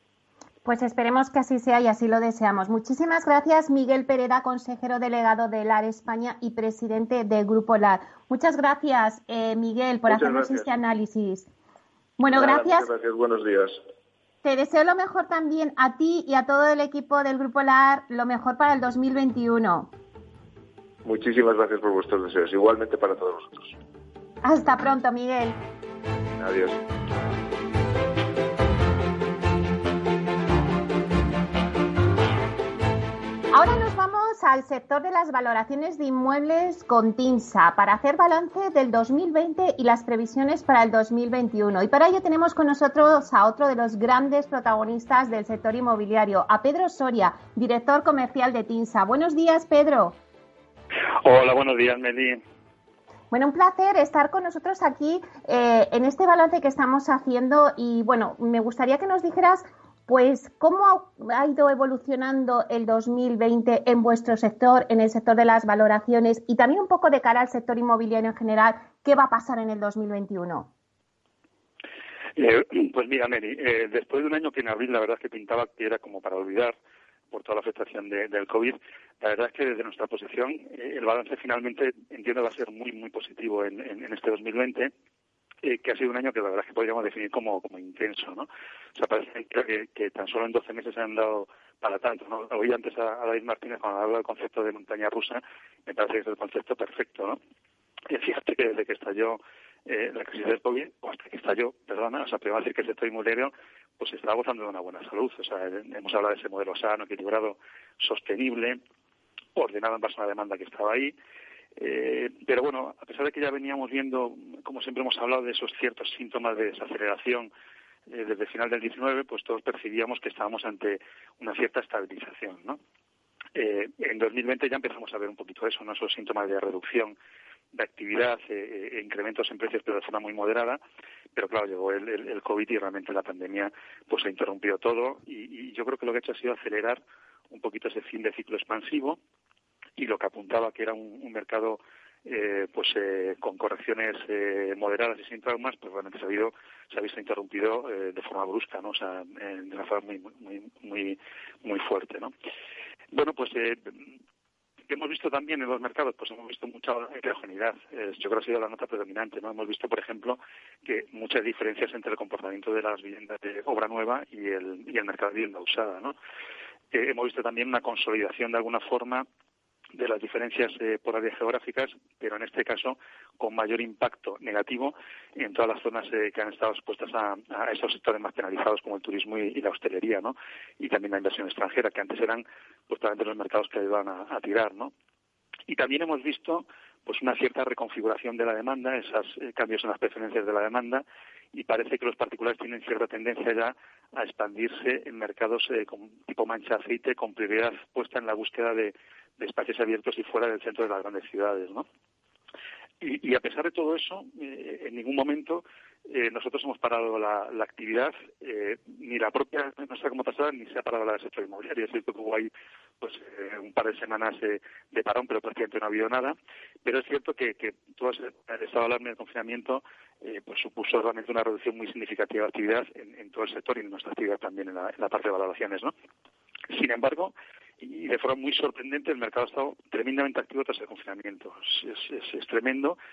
pues esperemos que así sea y así lo deseamos. Muchísimas gracias, Miguel Pereda, consejero delegado de LAR España y presidente del Grupo LAR. Muchas gracias, eh, Miguel, por hacernos este análisis. Bueno, gracias. Gracias, buenos días. Te deseo lo mejor también a ti y a todo el equipo del Grupo LAR, lo mejor para el 2021. Muchísimas gracias por vuestros deseos. Igualmente para todos vosotros. Hasta pronto, Miguel. Adiós. Ahora nos vamos al sector de las valoraciones de inmuebles con TINSA para hacer balance del 2020 y las previsiones para el 2021. Y para ello tenemos con nosotros a otro de los grandes protagonistas del sector inmobiliario, a Pedro Soria, director comercial de TINSA. Buenos días, Pedro. Hola, buenos días, Meli. Bueno, un placer estar con nosotros aquí eh, en este balance que estamos haciendo y bueno, me gustaría que nos dijeras pues, ¿cómo ha ido evolucionando el 2020 en vuestro sector, en el sector de las valoraciones y también un poco de cara al sector inmobiliario en general? ¿Qué va a pasar en el 2021? Eh, pues mira, Mary, eh, después de un año que en abril la verdad es que pintaba que era como para olvidar por toda la afectación del COVID, la verdad es que desde nuestra posición eh, el balance finalmente entiendo va a ser muy, muy positivo en, en este 2020 eh, que ha sido un año que la verdad es que podríamos definir como, como intenso, ¿no? O sea, parece que, que tan solo en 12 meses se han dado para tanto, ¿no? Oí antes a, David Martínez cuando hablaba del concepto de montaña rusa, me parece que es el concepto perfecto, ¿no? Y fíjate que desde que estalló eh, la crisis del COVID, hasta que estalló, perdona, o sea, primero decir que el sector inmobiliario pues está gozando de una buena salud. O sea, hemos hablado de ese modelo sano, equilibrado, sostenible, ordenado en base a una demanda que estaba ahí, eh, pero bueno, a pesar de que ya veníamos viendo, como siempre hemos hablado, de esos ciertos síntomas de desaceleración eh, desde el final del 19, pues todos percibíamos que estábamos ante una cierta estabilización, ¿no? Eh, en 2020 ya empezamos a ver un poquito eso, ¿no? esos síntomas de reducción de actividad, eh, eh, incrementos en precios, pero de forma muy moderada. Pero claro, llegó el, COVID y realmente la pandemia pues ha interrumpido todo. Y, yo creo que lo que ha hecho ha sido acelerar un poquito ese fin de ciclo expansivo y lo que apuntaba que era un, mercado eh, pues eh, con correcciones eh, moderadas y sin traumas, pues realmente se ha, habido, se ha visto interrumpido de forma brusca, ¿no? O sea, de una forma muy, muy, muy, muy fuerte, ¿no? Bueno, pues hemos visto también en los mercados, pues hemos visto mucha heterogeneidad. yo creo que ha sido la nota predominante, ¿no? Hemos visto, por ejemplo, que muchas diferencias entre el comportamiento de las viviendas de obra nueva y el, y el mercado de vivienda usada, ¿no? hemos visto también una consolidación de alguna forma de las diferencias eh, por áreas geográficas, pero en este caso con mayor impacto negativo en todas las zonas eh, que han estado expuestas a, esos sectores más penalizados como el turismo y, la hostelería, ¿no? Y también la inversión extranjera, que antes eran justamente los mercados que ayudaban a, tirar, ¿no? Y también hemos visto pues una cierta reconfiguración de la demanda, esos eh, cambios en las preferencias de la demanda, y parece que los particulares tienen cierta tendencia ya a expandirse en mercados tipo mancha aceite con prioridad puesta en la búsqueda de, espacios abiertos y fuera del centro de las grandes ciudades, ¿no? Y, a pesar de todo eso, eh, en ningún momento eh, nosotros hemos parado la, actividad, eh, ni la propia nuestra como pasada, ni se ha parado la del sector inmobiliario. Es cierto que hubo ahí pues, un par de semanas de parón, pero prácticamente no ha habido nada. Pero es cierto que, que todo el estado de alarma del confinamiento pues supuso realmente una reducción muy significativa de actividad en, todo el sector y en nuestra actividad también en la, en la parte de valoraciones. ¿no? Sin embargo, y de forma muy sorprendente el mercado ha estado tremendamente activo tras el confinamiento. Es, tremendo.